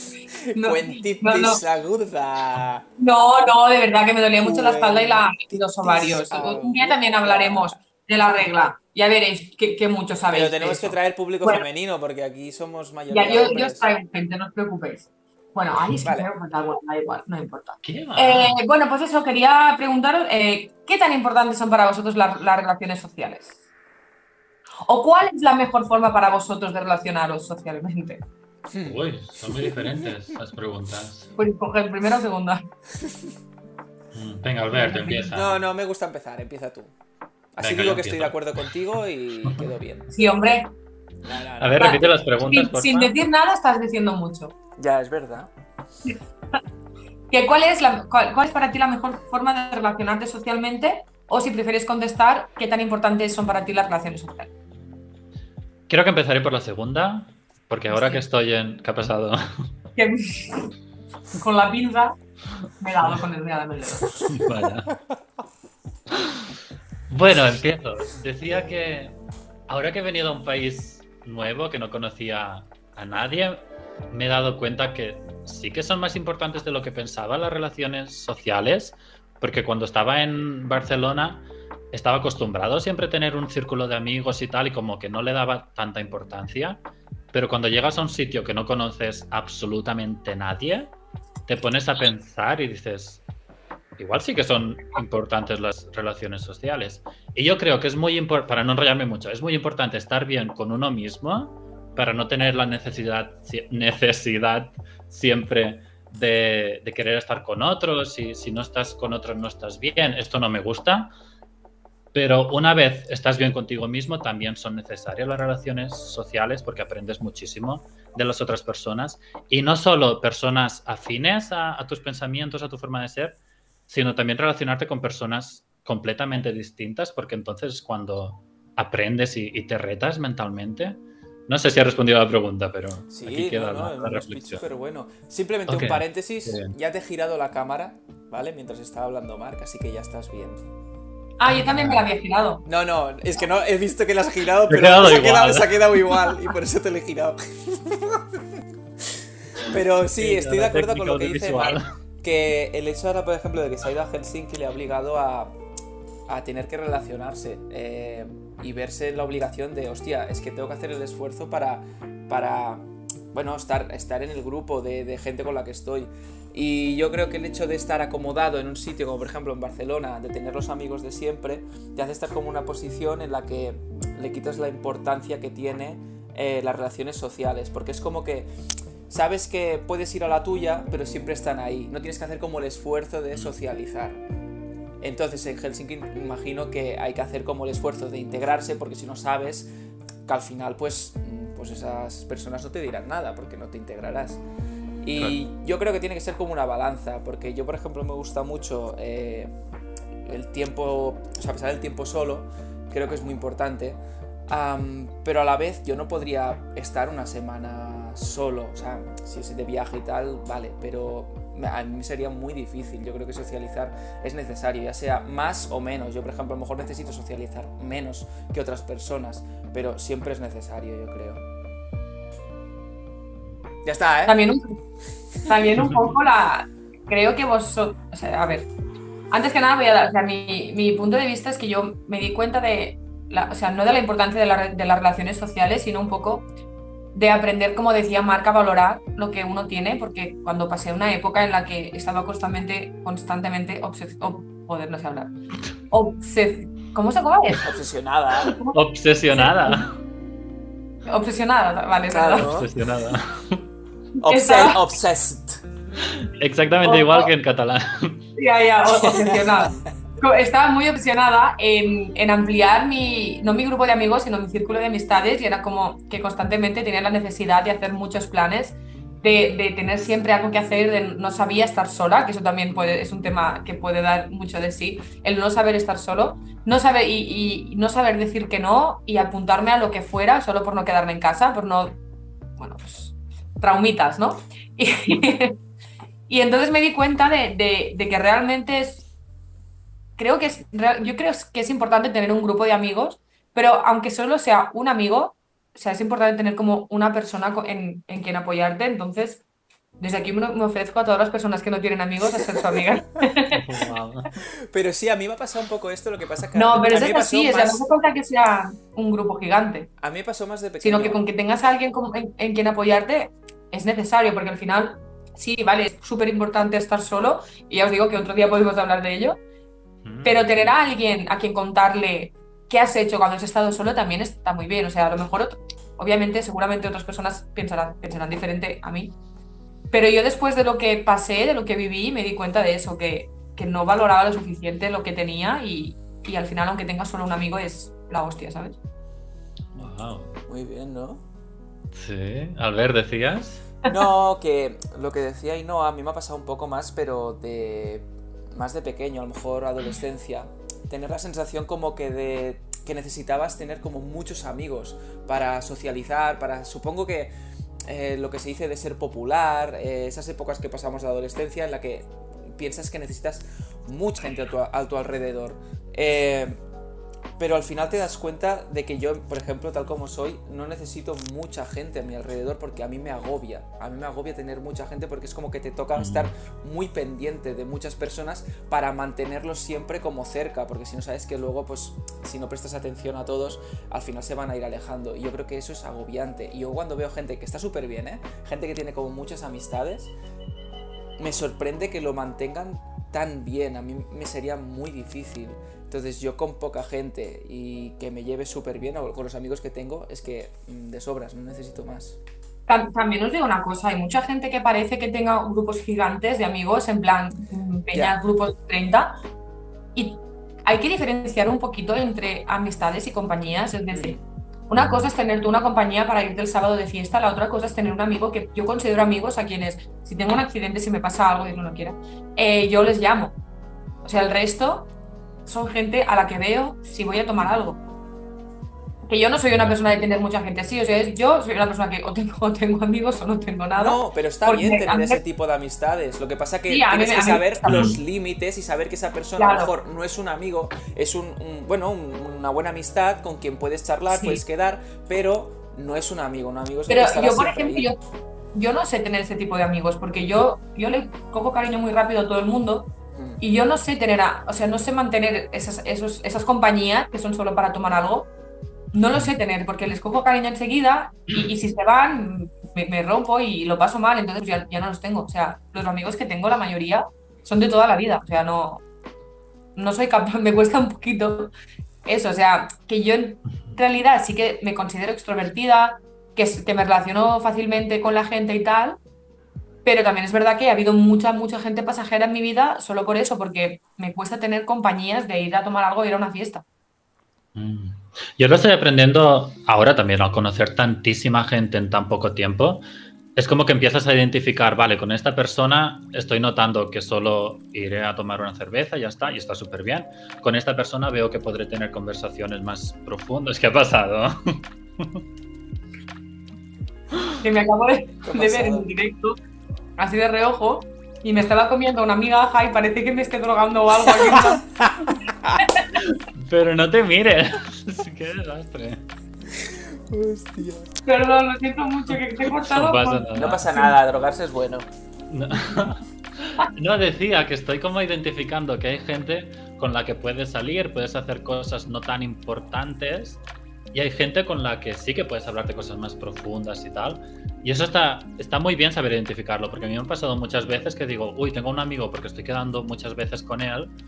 No, Cuentitis no, no. aguda. No, no, de verdad que me dolía mucho la espalda y, la, y los ovarios. Cuentitis Un día también hablaremos de la regla. Ya veréis que, que mucho sabéis. Pero de tenemos que eso. traer público Bueno. femenino porque aquí somos mayoría Ya, yo, yo hombres. os traigo gente, no os preocupéis. Bueno, ahí es que Vale. me voy a contar, bueno, da igual, no importa. ¿Qué va? Eh, bueno, pues eso, quería preguntaros, eh, ¿qué tan importantes son para vosotros la- las relaciones sociales? ¿O cuál es la mejor forma para vosotros de relacionaros socialmente? Uy, son muy diferentes las preguntas. Pues coger primera o segunda. Mm, Venga, Alberto, empieza. No, no, me gusta empezar, empieza tú. Así Venga, digo yo que estoy empiezo. de acuerdo contigo y quedó bien. Sí, hombre, No, no, no. A ver, Va. repite las preguntas, sin, por sin decir nada estás diciendo mucho. Ya, es verdad. ¿Que cuál, es la, cuál, cuál es para ti la mejor forma de relacionarte socialmente? O si prefieres contestar, ¿qué tan importantes son para ti las relaciones sociales? Creo que empezaré por la segunda, porque ahora Sí. que estoy en... ¿Qué ha pasado? que con la pinza me he dado con el dedo en el dedo. Vaya. Bueno, empiezo. Decía que ahora que he venido a un país nuevo, que no conocía a nadie, me he dado cuenta que sí que son más importantes de lo que pensaba las relaciones sociales, porque cuando estaba en Barcelona estaba acostumbrado siempre a tener un círculo de amigos y tal, y como que no le daba tanta importancia, pero cuando llegas a un sitio que no conoces absolutamente nadie, te pones a pensar y dices, igual sí que son importantes las relaciones sociales. Y yo creo que es muy importante, para no enrollarme mucho, es muy importante estar bien con uno mismo para no tener la necesidad, si- necesidad siempre de, de querer estar con otros. Y si no estás con otros, no estás bien. Esto no me gusta. Pero una vez estás bien contigo mismo, también son necesarias las relaciones sociales porque aprendes muchísimo de las otras personas. Y no solo personas afines a- a tus pensamientos, a tu forma de ser, sino también relacionarte con personas completamente distintas, porque entonces cuando aprendes y, y te retas mentalmente, no sé si he respondido a la pregunta, pero aquí Sí, queda no, no, la, un la speech reflexión. súper bueno. Simplemente Ok. un paréntesis, Bien. ya te he girado la cámara, ¿vale? Mientras estaba hablando Marc, así que ya estás bien. Ah, yo también me la había girado. No, no, es que no he visto que la has girado, Me he pero quedado se, ha quedado, igual. se ha quedado igual y por eso te lo he girado. pero sí, estoy de acuerdo con lo que dice Marc, que el hecho ahora, por ejemplo, de que se ha ido a Helsinki le ha obligado a, a tener que relacionarse eh, y verse en la obligación de, hostia, es que tengo que hacer el esfuerzo para, para bueno, estar, estar en el grupo de, de gente con la que estoy. Y yo creo que el hecho de estar acomodado en un sitio como por ejemplo en Barcelona, de tener los amigos de siempre, te hace estar como una posición en la que le quitas la importancia que tiene eh, las relaciones sociales, porque es como que sabes que puedes ir a la tuya, pero siempre están ahí, no tienes que hacer como el esfuerzo de socializar. Entonces en Helsinki imagino que hay que hacer como el esfuerzo de integrarse, porque si no sabes, que al final pues, pues esas personas no te dirán nada, porque no te integrarás. Y claro. yo creo que tiene que ser como una balanza, porque yo, por ejemplo, me gusta mucho eh, el tiempo, o sea, pasar el tiempo solo, creo que es muy importante, um, pero a la vez yo no podría estar una semana solo, o sea, si es de viaje y tal, vale, pero a mí sería muy difícil, yo creo que socializar es necesario, ya sea más o menos, yo por ejemplo a lo mejor necesito socializar menos que otras personas, pero siempre es necesario, yo creo. Ya está, ¿eh? También un, también un poco la. Creo que vos. O sea, a ver. Antes que nada, voy a dar. O sea, mi, mi punto de vista es que yo me di cuenta de. La, o sea, no de la importancia de, la, de, las relaciones sociales, sino un poco de aprender, como decía Marca, a valorar lo que uno tiene, porque cuando pasé una época en la que estaba constantemente, constantemente obses, ob, joder, no sé hablar. Obses, ¿Cómo se acaba eso? Obsesionada. Obsesionada. Obsesionada, vale, claro. Nada. Obsesionada. Obsessed. obsessed. Exactamente o, igual que en catalán. Ya, ya, obsesionada. Estaba muy obsesionada en, en, ampliar mi, no mi grupo de amigos, sino mi círculo de amistades y era como que constantemente tenía la necesidad de hacer muchos planes, de, de, tener siempre algo que hacer, de no sabía estar sola, que eso también puede, es un tema que puede dar mucho de sí, el no saber estar solo, no saber, y, y no saber decir que no y apuntarme a lo que fuera solo por no quedarme en casa, por no, bueno, pues traumitas, ¿no? Y, y, entonces me di cuenta de, de, de, que realmente es, creo que es, yo creo que es importante tener un grupo de amigos, pero aunque solo sea un amigo, o sea, es importante tener como una persona en, en quien apoyarte, entonces... Desde aquí me ofrezco a todas las personas que no tienen amigos a ser su amiga. pero sí, a mí me ha pasado un poco esto, lo que pasa que... No, pero eso es así, más... o sea, no hace falta que sea un grupo gigante. A mí me pasó más de pequeño. Sino que con que tengas a alguien en, en quien apoyarte es necesario, porque al final, sí, vale, es súper importante estar solo, y ya os digo que otro día podemos hablar de ello, mm. pero tener a alguien a quien contarle qué has hecho cuando has estado solo también está muy bien, o sea, a lo mejor, otro, obviamente, seguramente otras personas pensarán, pensarán diferente a mí. Pero yo después de lo que pasé, de lo que viví, me di cuenta de eso, que, que no valoraba lo suficiente lo que tenía y, y, al final, aunque tengas solo un amigo, es la hostia, ¿sabes? Wow. Muy bien, ¿no? Sí. Albert, ¿decías? No, que lo que decía y no, a mí me ha pasado un poco más, pero de más de pequeño, a lo mejor adolescencia, tener la sensación como que de que necesitabas tener como muchos amigos para socializar, para supongo que eh, lo que se dice de ser popular, eh, esas épocas que pasamos de adolescencia en la que piensas que necesitas mucha gente a tu, a tu alrededor. Eh, pero al final te das cuenta de que yo, por ejemplo, tal como soy, no necesito mucha gente a mi alrededor porque a mí me agobia. A mí me agobia tener mucha gente porque es como que te toca estar muy pendiente de muchas personas para mantenerlos siempre como cerca, porque si no sabes que luego, pues, si no prestas atención a todos, al final se van a ir alejando. Y yo creo que eso es agobiante. Y yo cuando veo gente que está súper bien, ¿eh? Gente que tiene como muchas amistades, me sorprende que lo mantengan tan bien. A mí me sería muy difícil. Entonces yo con poca gente y que me lleve súper bien o con los amigos que tengo es que mm, de sobras, no necesito más. También os digo una cosa, hay mucha gente que parece que tenga grupos gigantes de amigos, en plan, peñas, yeah. grupos de 30, y hay que diferenciar un poquito entre amistades y compañías, es decir, una cosa es tener tú una compañía para irte el sábado de fiesta, la otra cosa es tener un amigo que yo considero amigos a quienes, si tengo un accidente, si me pasa algo y no lo quiera, eh, yo les llamo. O sea, el resto son gente a la que veo si voy a tomar algo. Que yo no soy una persona de tener mucha gente así, o sea, yo soy una persona que o tengo, o tengo amigos o no tengo nada. No, pero está bien tener mí... ese tipo de amistades. Lo que pasa que sí, tienes mí, que saber mí... los límites y saber que esa persona claro. a lo mejor no es un amigo, es un, un bueno, un, una buena amistad con quien puedes charlar, sí. puedes quedar, pero no es un amigo, un amigo es Pero yo, por ejemplo, yo, yo, no sé tener ese tipo de amigos porque yo, yo le cojo cariño muy rápido a todo el mundo Mm. Y yo no sé tener, a- o sea, no sé mantener esas, esos- esas compañías que son solo para tomar algo. No lo sé tener porque les cojo cariño enseguida y, y si se van me, me rompo y lo paso mal, entonces ya, ya no los tengo. O sea, los amigos que tengo, la mayoría, son de toda la vida. O sea, no, no soy capaz, me cuesta un poquito eso. O sea, que yo en realidad sí que me considero extrovertida, que, s- que me relaciono fácilmente con la gente y tal, pero también es verdad que ha habido mucha, mucha gente pasajera en mi vida solo por eso, porque me cuesta tener compañías de ir a tomar algo y ir a una fiesta. Mm. Yo lo estoy aprendiendo ahora también, al conocer tantísima gente en tan poco tiempo. Es como que empiezas a identificar, vale, con esta persona estoy notando que solo iré a tomar una cerveza, ya está, y está súper bien. Con esta persona veo que podré tener conversaciones más profundas. ¿Qué ha pasado? Que me acabo de, ¿Qué ha de ver en pasado? un directo, así de reojo, y me estaba comiendo una migaja y parece que me esté drogando o algo. aquí. Pero no te mires. Qué desastre. Hostia. Perdón, lo siento mucho, que te he cortado. No pasa con- nada. No pasa nada, drogarse es bueno. No. No, decía que estoy como identificando que hay gente con la que puedes salir, puedes hacer cosas no tan importantes y hay gente con la que sí que puedes hablar de cosas más profundas y tal. Y eso está, está muy bien saber identificarlo, porque a mí me han pasado muchas veces que digo, uy, tengo un amigo porque estoy quedando muchas veces con él,